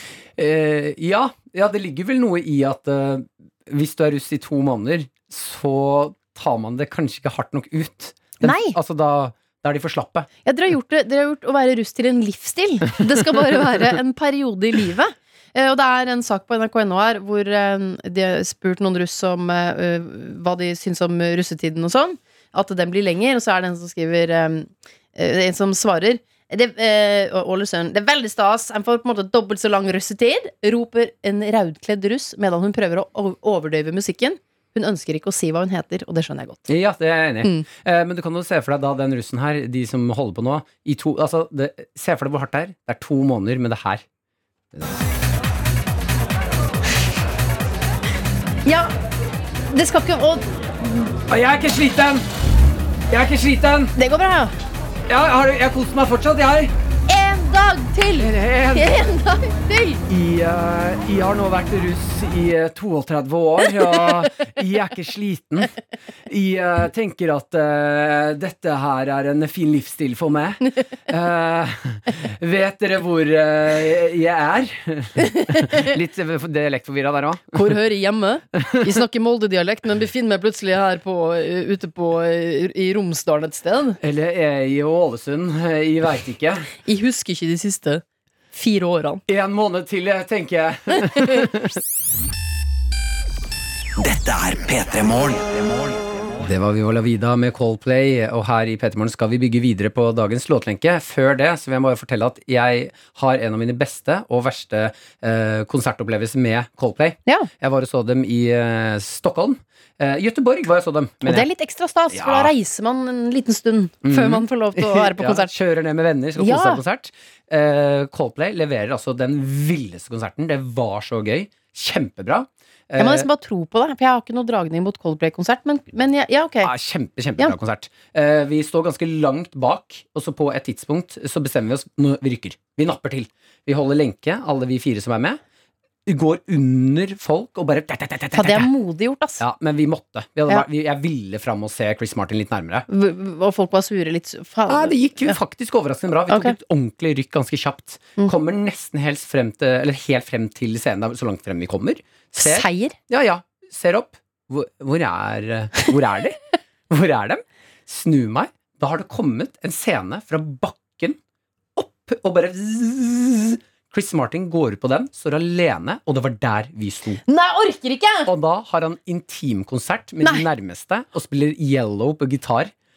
Eh, ja, ja, det ligger vel noe i at eh, hvis du er russ i to måneder, så tar man det kanskje ikke hardt nok ut. Den- Nei. Altså da, da er de for slappe. Ja, dere har gjort, det, dere har gjort å være russ til en livsstil. Det skal bare være en periode i livet. Eh, Og det er en sak på nrk.no her hvor eh, de har spurt noen russ om eh, eh, hva de syns om russetiden og sånn. At den blir lenger. Og så er det en som skriver eh, eh, En som svarer. Det, eh, Ålesund. Det er veldig stas. En får på en måte dobbelt så lang russetid. Roper en raudkledd russ medan hun prøver å o- overdøyve musikken. Hun ønsker ikke å si hva hun heter, og det skjønner jeg godt. Ja, det er jeg enig i. Mm. Eh, men du kan jo se for deg da den russen her, de som holder på nå i to, altså, det, Se for deg hvor hardt det er. Det er to måneder med det her. Ja, det skal ikke Og Og jeg er ikke sliten! Jeg er ikke sliten! det går bra, ja. Jeg har, jeg har kost meg fortsatt, jeg. En dag til! En- En dag til! Jeg, eh, jeg har nå vært russ i eh, 32 år, og jeg er ikke sliten. Jeg eh, tenker at eh, dette her er en fin livsstil for meg. Eh, vet dere hvor eh, jeg er? Litt eh, dialektforvirra der òg. Hvor hører jeg hjemme? Jeg snakker Molde-dialekt, men befinner meg plutselig her på, eh, ute på, i Romsdalen et sted. Eller er jeg i Ålesund? Eh, Jeg veit ikke. Jeg husker ikke de siste fire årene. En måned til, eh, tenker jeg. Dette er P3 Morgen. Det var Viola Vida med Coldplay, og her i P3morgen skal vi bygge videre på dagens låtlenke. Før det så vil jeg bare fortelle at jeg har en av mine beste og verste eh, konsertopplevelser med Coldplay. Ja, Jeg var og så dem i eh, Stockholm. Eh, Göteborg var jeg så dem. og det er litt ekstra stas, for da Ja. reiser man en liten stund før man får lov til å være på konsert. Ja, kjører ned med venner, skal Ja. kose seg på konsert. Eh, Coldplay leverer altså den villeste konserten. Det var så gøy. Kjempebra. Jeg må Eh, nesten bare tro på det, for jeg har ikke noe dragning mot Coldplay-konsert, men, men ja, ja, ok. Ja, kjempe, kjempebra Ja. konsert. Eh, vi står ganske langt bak, og så på et tidspunkt så bestemmer vi oss Nå, vi rykker. Vi napper til. Vi holder lenke, alle vi fire som er med. Vi går under folk og bare Faen, det er modig gjort, ass. Ja, men vi måtte. Vi hadde, Ja. vært- vi, jeg ville fram og se Chris Martin litt nærmere. V- v- Og folk var sure litt. Faen. Ja, det gikk jo faktisk overraskende bra. Vi tok Ok. et ordentlig rykk ganske kjapt. Kommer nesten helt frem til, eller helt frem til scenen, da, så langt frem vi kommer. Ser, Seier. ja, ja, ser opp. Hvor, hvor, er, eh, hvor er de? Hvor er dem? Snu meg. Da har det kommet en scene fra bakken opp, og bare zzzz. Chris Martin går ut på den, står alene, og det var der vi sto. Nei, jeg orker ikke! Og da har han intimkonsert med de nærmeste, og spiller Yellow på gitar.